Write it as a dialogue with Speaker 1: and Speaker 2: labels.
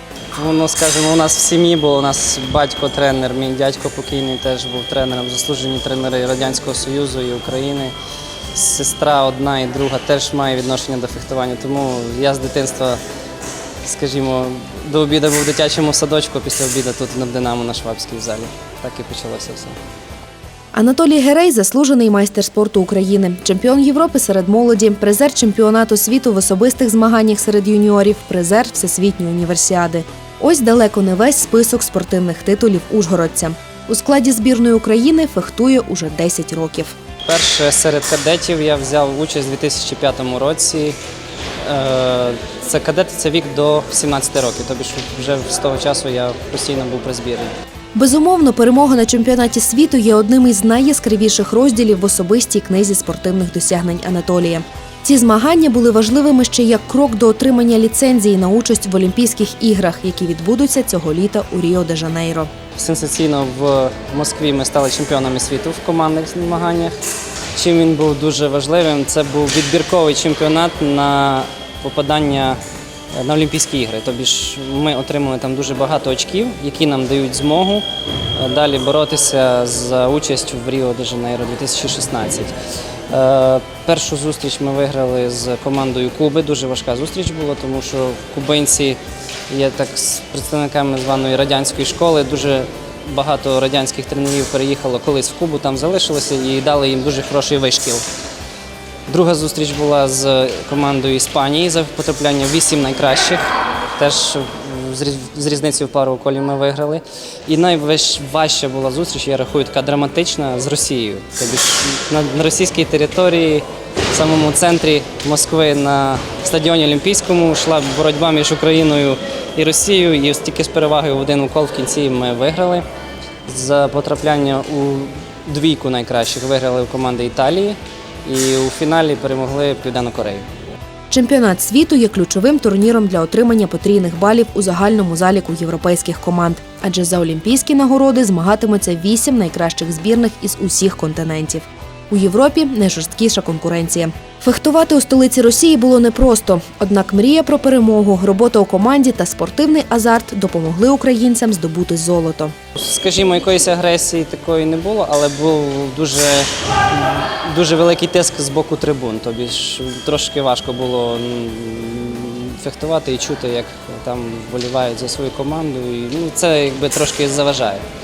Speaker 1: Воно, скажімо, у нас в сім'ї було. У нас батько тренер, мій дядько покійний теж був тренером, заслужені тренери Радянського Союзу і України. Сестра одна і друга теж має відношення до фехтування. Тому я з дитинства, скажімо, до обіду був в дитячому садочку, після обіду тут на Динамо на Швабській залі. Так і почалося все.
Speaker 2: Анатолій Герей заслужений майстер спорту України, чемпіон Європи серед молоді, призер чемпіонату світу в особистих змаганнях серед юніорів, призер Всесвітньої універсіади. Ось далеко не весь список спортивних титулів ужгородця. У складі збірної України фехтує уже 10 років.
Speaker 1: Перше серед кадетів я взяв участь у 2005 році. Е, Це кадети це вік до 17 років, тобі ж вже з того часу я постійно був при збірі.
Speaker 2: Безумовно, перемога на чемпіонаті світу є одним із найяскравіших розділів в особистій книзі спортивних досягнень Анатолія. Ці змагання були важливими ще як крок до отримання ліцензії на участь в Олімпійських іграх, які відбудуться цього літа у Ріо де Жанейро.
Speaker 1: Сенсаційно в Москві ми стали чемпіонами світу в командних змаганнях. Чим він був дуже важливим, це був відбірковий чемпіонат на попадання е, на Олімпійські ігри. Тобі ж ми отримали там дуже багато очків, які нам дають змогу е, далі боротися за участь в Ріо де Жанейро 2016. Е, Першу зустріч ми виграли з командою Куби. Дуже важка зустріч була, тому що кубинці є так з представниками званої радянської школи. Дуже багато радянських тренерів переїхало колись в Кубу, там залишилося і дали їм дуже хороший вишкіл. Друга зустріч була з командою Іспанії за потрапляння вісім найкращих. Теж з різ- різницею в пару колів ми виграли. І найважча була зустріч, я рахую, така драматична з Росією. Тобто на, російській території, в самому центрі Москви, на стадіоні Олімпійському йшла боротьба між Україною і Росією. І тільки з перевагою в один укол в кінці ми виграли. За потрапляння у двійку найкращих виграли у команди Італії. І у фіналі перемогли Південну Корею.
Speaker 2: Чемпіонат світу є ключовим турніром для отримання потрійних балів у загальному заліку європейських команд, адже за олімпійські нагороди змагатимуться вісім найкращих збірних із усіх континентів. У Європі найжорсткіша конкуренція. Фехтувати у столиці Росії було непросто, однак мрія про перемогу, робота у команді та спортивний азарт допомогли українцям здобути золото.
Speaker 1: Скажімо, якоїсь агресії такої не було, але був дуже, дуже великий тиск з боку трибун. Тобі ж трошки важко було фехтувати і чути, як там вболівають за свою команду. І, ну, це якби трошки заважає.